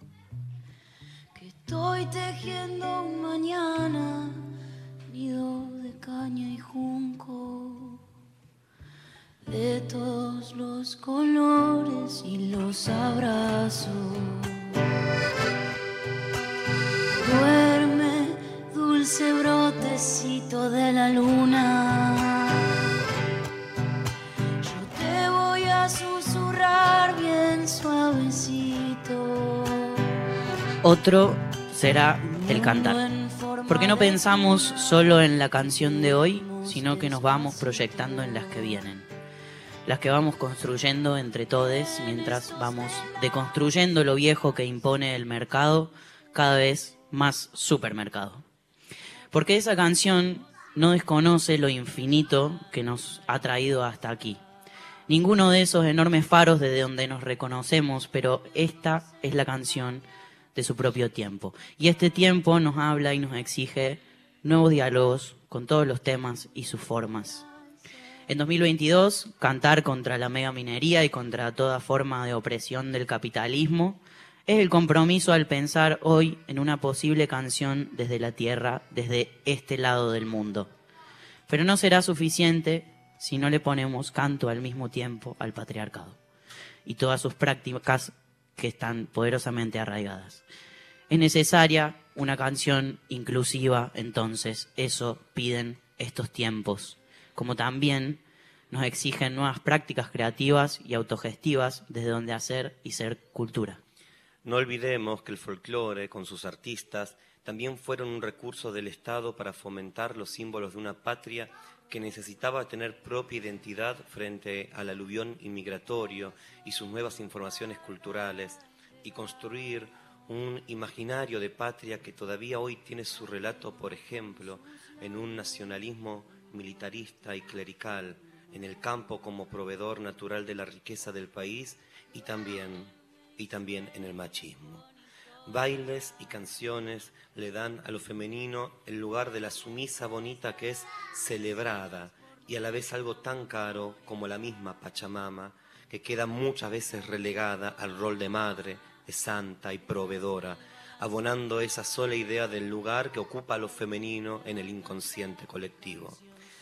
Que estoy tejiendo un mañana, nido de caña y junco. De todos los colores y los abrazos. Otro será el cantar. Porque no pensamos solo en la canción de hoy, sino que nos vamos proyectando en las que vienen. Las que vamos construyendo entre todos mientras vamos deconstruyendo lo viejo que impone el mercado cada vez más supermercado. Porque esa canción no desconoce lo infinito que nos ha traído hasta aquí. Ninguno de esos enormes faros desde donde nos reconocemos, pero esta es la canción de su propio tiempo. Y este tiempo nos habla y nos exige nuevos diálogos con todos los temas y sus formas. En 2022, cantar contra la mega minería y contra toda forma de opresión del capitalismo es el compromiso al pensar hoy en una posible canción desde la tierra, desde este lado del mundo. Pero no será suficiente si no le ponemos canto al mismo tiempo al patriarcado y todas sus prácticas que están poderosamente arraigadas. Es necesaria una canción inclusiva, entonces, eso piden estos tiempos, como también nos exigen nuevas prácticas creativas y autogestivas desde donde hacer y ser cultura. No olvidemos que el folclore, con sus artistas, también fueron un recurso del Estado para fomentar los símbolos de una patria que necesitaba tener propia identidad frente al aluvión inmigratorio y sus nuevas informaciones culturales, y construir un imaginario de patria que todavía hoy tiene su relato, por ejemplo, en un nacionalismo militarista y clerical, en el campo como proveedor natural de la riqueza del país y también y también en el machismo. Bailes y canciones le dan a lo femenino el lugar de la sumisa bonita que es celebrada y a la vez algo tan caro como la misma Pachamama, que queda muchas veces relegada al rol de madre, de santa y proveedora, abonando esa sola idea del lugar que ocupa lo femenino en el inconsciente colectivo.